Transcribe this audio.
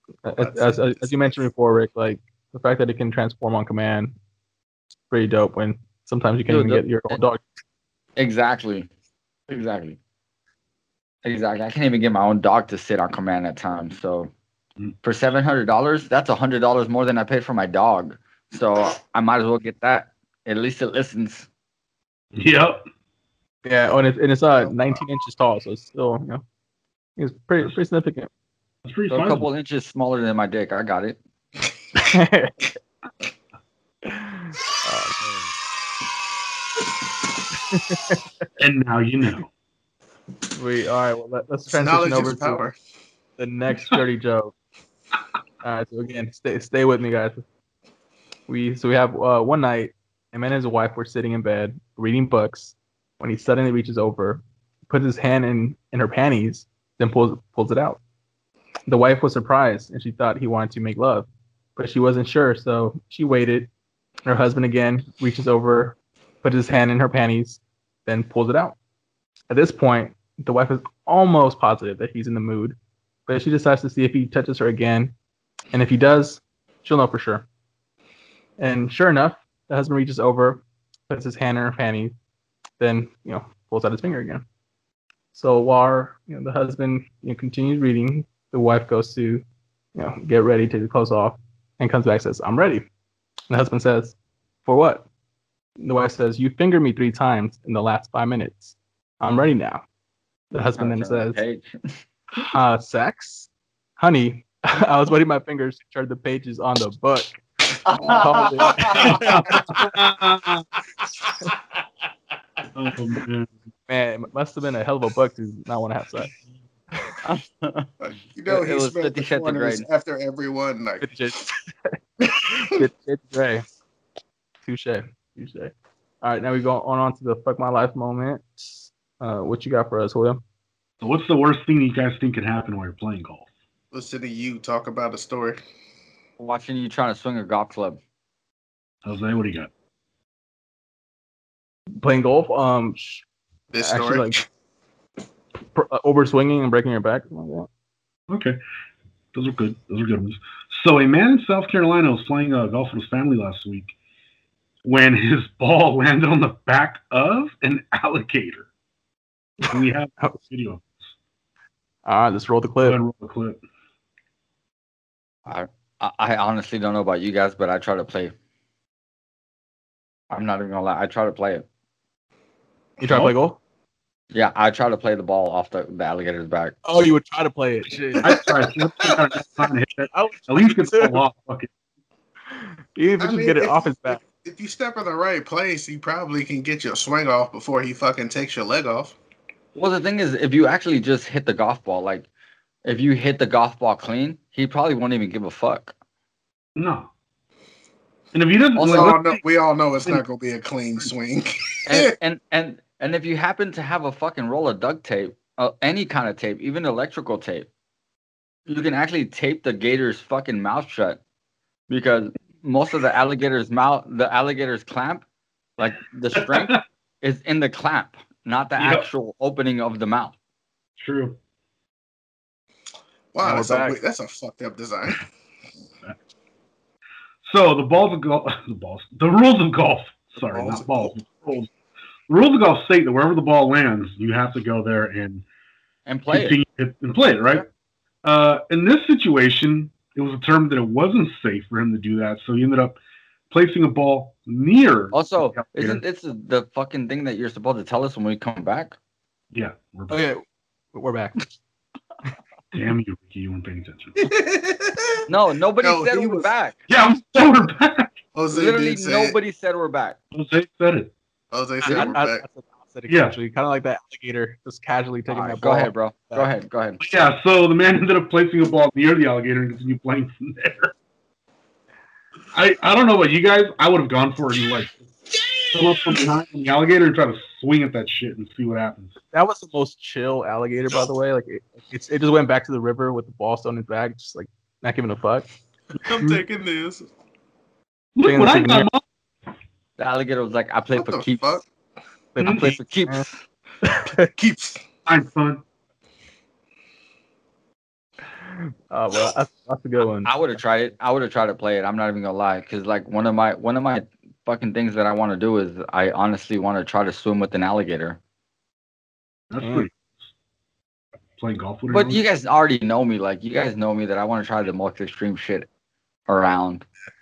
Well, As, as, as you mentioned before, Rick, like the fact that it can transform on command, it's pretty dope. When sometimes you can Dude, even the- get your own dog. exactly, exactly, exactly. I can't even get my own dog to sit on command at times. So Mm. for seven hundred dollars, that's a hundred dollars more than I paid for my dog. So I might as well get that. At least it listens. Yep. Yeah, oh, and it's, and it's uh 19 inches tall, so it's still you know, it's pretty pretty significant. That's pretty So a fun. couple inches smaller than my dick. I got it. Oh, And now you know. man. Sweet. All right. Well, let, let's transition over to power. the next dirty joke. All right. So again, stay stay with me, guys. We so we have uh, one night, a man and his wife were sitting in bed reading books when he suddenly reaches over, puts his hand in in her panties, then pulls pulls it out. The wife was surprised and she thought he wanted to make love, but she wasn't sure, so she waited. Her husband again reaches over, puts his hand in her panties, then pulls it out. At this point, the wife is almost positive that he's in the mood, but she decides to see if he touches her again, and if he does, she'll know for sure. And sure enough, the husband reaches over, puts his hand in her panties, then you know pulls out his finger again. So while you know the husband you know, continues reading, the wife goes to you know get ready to close off, and comes back and says, "I'm ready." And the husband says, "For what?" The wife says, "You fingered me three times in the last five minutes. I'm ready now." The husband then says, Page. uh, "Sex, honey." I was wetting my fingers to turn the pages on the book. Oh, man. Man, it must have been a hell of a book to not want to have sex. Like, you know, It- he it was smelled 50 the Shades corners Grey. after everyone. Like, It's just it's, it's gray. Touche. Touche. All right, now we go on, on to the fuck my life moment. Uh, what you got for us, William? So what's the worst thing you guys think can happen while you're playing golf? listen to you talk about a story. Watching you trying to swing a golf club. Jose, what do you got? Playing golf. Um, This Actually, story. like- pr- over swinging and breaking your back. like that. Okay. Those are good. Those are good ones. So a man in South Carolina was playing uh, golf with his family last week when his ball landed on the back of an alligator. And we have a video. All right, let's roll the Go clip. ahead and roll the clip. I, I honestly don't know about you guys, but I try to play. I'm not even gonna lie. I try to play it. You try to play golf? Yeah, I try to play the ball off the, the alligator's back. Oh, you would try to play it. Shit. I tried. At least get the ball off. Fuck. Even if you I just mean, get it if- off his back. If you step in the right place, you probably can get your swing off before he fucking takes your leg off. Well, the thing is, if you actually just hit the golf ball, like if you hit the golf ball clean, he probably won't even give a fuck. No. And if you didn't, Also- We like, all know, we all know it's not going to be a clean swing. And and and, and if you happen to have a fucking roll of duct tape, uh, any kind of tape, even electrical tape, you can actually tape the gator's fucking mouth shut because most of the alligator's mouth, the alligator's clamp, like the strength, is in the clamp, not the Yep. actual opening of the mouth. true. wow, that's a, that's a fucked up design. So the balls of golf, the balls, the rules of golf. Sorry, balls not of balls. Rules. The rules of golf state that wherever the ball lands, you have to go there and And play it. it and play it, right? Uh, in this situation, it was determined that it wasn't safe for him to do that, so he ended up placing a ball near. Also, the isn't this the fucking thing that you're supposed to tell us when we come back? yeah, we're Oh yeah, we're back. damn you, Ricky, you weren't paying attention. No, nobody No, said we're was- back. Yeah, I'm so we're back. Jose Literally, did say it. nobody said we're back. Jose said it. Jose I, said I, we're I, back. I said it Yeah. casually, kind of like that alligator just casually taking All right, that go ahead, bro. Go ahead. Go ahead. But yeah, so the man ended up placing a ball near the alligator and continued playing from there. I I don't know about you guys. I would have gone for it and like come up from behind the alligator and try to swing at that shit and see what happens. That was the most chill alligator, by the way. Like it, it's, it just went back to the river with the ball still in his bag, just like not giving a fuck. I'm taking this. Look what I got, Mom. The alligator was like, I play What for the keeps. fuck? But I play for keeps. Keeps. I'm fun. Uh, well, that's, that's a good one. I would have tried it. I would have tried to play it. I'm not even gonna lie, because like one of my one of my fucking things that I want to do is I honestly want to try to swim with an alligator. That's Mm. pretty. Play golf with it. But you guys already know me. Like you guys know me that I want to try the most extreme shit around.